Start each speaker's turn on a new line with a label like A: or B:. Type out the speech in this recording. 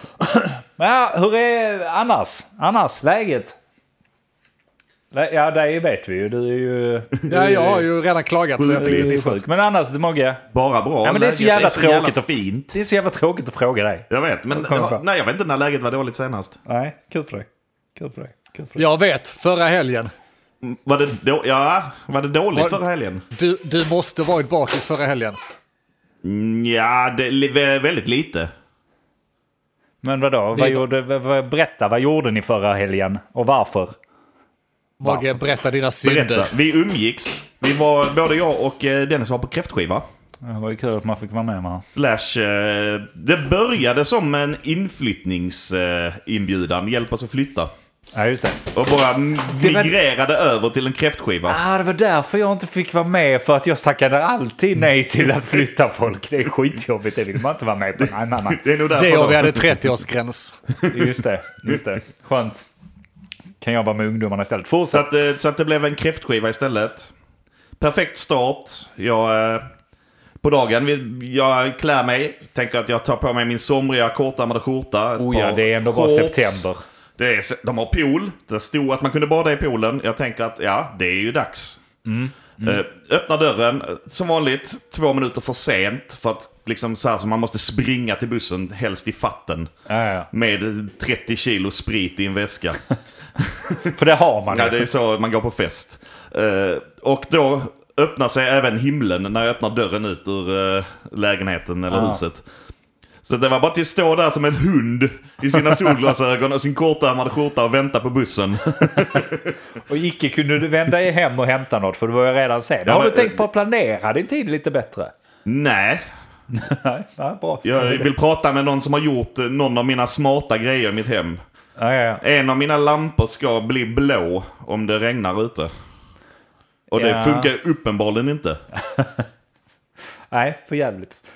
A: Men ja, hur är annars? Annars, läget? Lä- Ja, dig vet vi ju. Du är ju...
B: Ja, jag har ju redan klagat så jag tänkte
A: Du är
B: ni får...
A: sjuk. Men annars, Mogge?
C: Bara bra.
A: Ja, men det är så
C: läget
A: jävla
C: jävla
A: tråkigt att-
C: fint.
A: Det är så jävla tråkigt att fråga dig.
C: Jag vet, men
A: Kom, kom.
C: nej, jag vet inte när läget var dåligt senast.
A: Nej, kul för dig. Kul för dig. Kul för dig.
B: Jag vet, förra helgen.
C: Var det, då, ja, var det dåligt
B: Var-
C: förra helgen?
B: Du, du måste varit bakis förra helgen.
C: Mm, Ja, det, li- vä- väldigt lite.
A: Men vadå? Vad
B: Vi-
A: gjorde, vad- vad, berätta, vad gjorde ni förra helgen och varför?
B: Mogge, berätta dina synder.
C: Berätta. Vi umgicks. Vi var, både jag och eh, Dennis var på kräftskiva.
A: Det var ju kul att man fick vara med. Man.
C: Slash, eh, det började som en inflyttningsinbjudan. Hjälp oss att flytta.
A: Ja, just det.
C: Och bara m-
A: Det var-
C: migrerade över till en kräftskiva.
A: Ah, det var därför jag inte fick vara med, för att jag tackade alltid nej till att flytta folk. Det är skitjobbigt, det vill man inte vara med på. Nej, nej, nej.
C: Det är nog
B: Det
C: därför.
B: och vi
C: då.
B: hade 30-årsgräns.
A: Just det, just det. Skönt. Kan jag vara med ungdomarna istället.
C: Så
A: Fortsätt.
C: att, eh, så att det blev en kräftskiva istället. Perfekt start. Jag, eh, på dagen, vill- jag klär mig. Tänker att jag tar på mig min somriga kortärmade skjorta. ett
A: Oh ja,
C: par
A: det är ändå bara
C: shorts.
A: september.
C: Det är, se- de har pool. Det stod att man kunde bada i poolen. Jag tänker att ja, det är ju dags.
A: Mm,
C: Eh, Öppnar dörren, eh, som vanligt, två minuter för sent. För att liksom så här så man måste springa till bussen, helst i fatten.
A: Ja, ja.
C: Med 30 kilo sprit i en väska.
A: För det har man.
C: Ja, det är så man går på fest. Eh, och då öppnar sig även himlen när jag öppnar dörren ut ur eh, lägenheten eller huset. Så det var bara till att stå där som en hund i sina solglasögon och sin kortärmade skjorta och vänta på bussen.
A: Och icke kunde du vända dig hem och hämta något, för du var ju redan sen. har
C: men-
A: du tänkt på att planera din tid lite bättre?
C: Nej,
A: Nej, ja, bra.
C: jag vill prata med någon som har gjort eh, någon av mina smarta grejer i mitt hem.
A: Ja, ja, ja.
C: En av mina lampor ska bli blå om det regnar ute. Och det
A: Ja.
C: funkar uppenbarligen inte.
A: Nej, för jävligt.